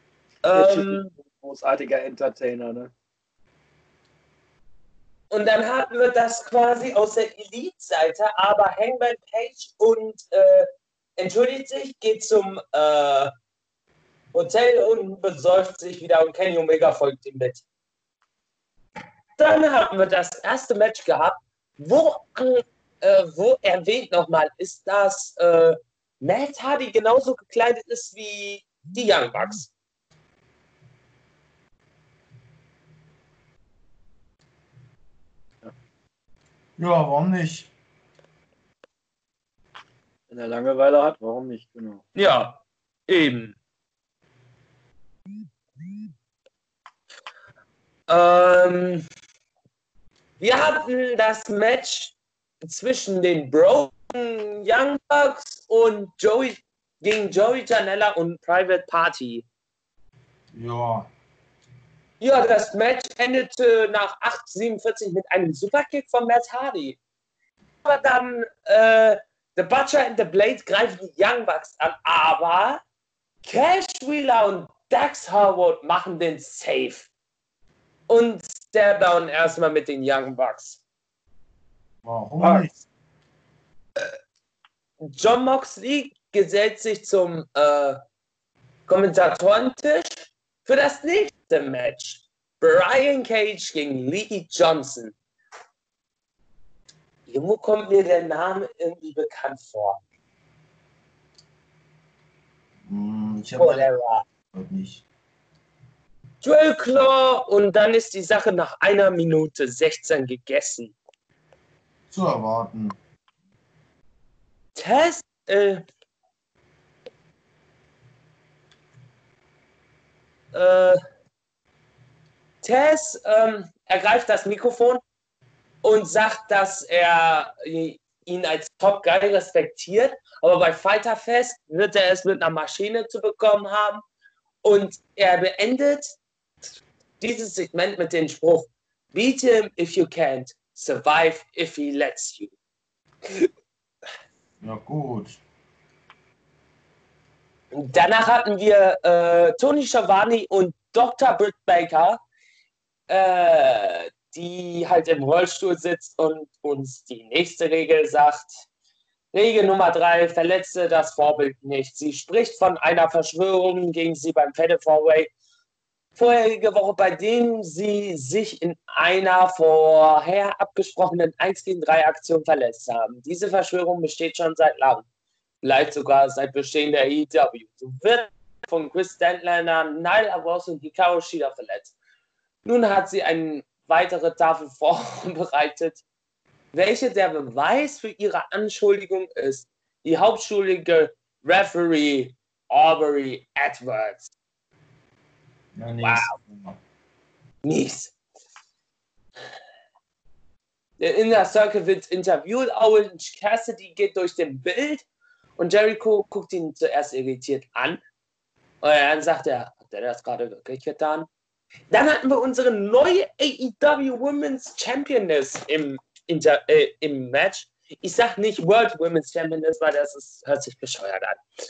Ähm, großartiger Entertainer, ne? Und dann hatten wir das quasi aus der Elite-Seite, aber Hangman Page und äh, entschuldigt sich, geht zum äh, Hotel und besäuft sich wieder und Kenny Omega folgt ihm mit. Dann hatten wir das erste Match gehabt, wo, äh, wo erwähnt nochmal ist, dass äh, Matt Hardy genauso gekleidet ist wie die Young Bucks. Ja, warum nicht? Wenn er Langeweile hat, warum nicht? Genau. Ja, eben. Ähm, wir hatten das Match zwischen den Broken Young Bucks und Joey gegen Joey Janella und Private Party. Ja. Ja, das Match endete nach 8,47 mit einem Superkick von Matt Hardy. Aber dann äh, The Butcher and the Blade greifen die Young Bucks an, aber Cash Wheeler und Dax Harwood machen den Safe. Und Stare Down erstmal mit den Young Bucks. Warum Ah. nicht? John Moxley gesellt sich zum äh, Kommentatorentisch für das nächste Match. Brian Cage gegen Lee Johnson. Irgendwo kommt mir der Name irgendwie bekannt vor. Hm, ich habe Whatever. nicht. Joel Claw und dann ist die Sache nach einer Minute 16 gegessen. Zu erwarten. Tess, äh, äh, Tess ähm, ergreift das Mikrofon und sagt, dass er ihn als Top Guy respektiert, aber bei Fighter Fest wird er es mit einer Maschine zu bekommen haben und er beendet dieses Segment mit dem Spruch Beat him if you can't, survive if he lets you. Ja, gut. Danach hatten wir äh, Tony Schiavone und Dr. Britt Baker, äh, die halt im Rollstuhl sitzt und uns die nächste Regel sagt. Regel Nummer drei, verletze das Vorbild nicht. Sie spricht von einer Verschwörung gegen sie beim Fatal Fourway vorherige Woche, bei dem sie sich in einer vorher abgesprochenen 1 gegen 3 Aktion verletzt haben. Diese Verschwörung besteht schon seit langem, vielleicht sogar seit Bestehen der EW. So wird von Chris Stanlander, Nile Avos und Hikaru Shida verletzt. Nun hat sie eine weitere Tafel vorbereitet, welche der Beweis für ihre Anschuldigung ist. Die hauptschuldige Referee Aubrey Edwards Ja, Wow. Mies. Der Inner Circle wird interviewt, Orange Cassidy geht durch den Bild und Jericho guckt ihn zuerst irritiert an. Und dann sagt er, hat er das gerade wirklich getan? Dann hatten wir unsere neue AEW Women's Championess im, Inter äh, im Match. Ich sag nicht World Women's Championess, weil das ist, hört sich bescheuert an.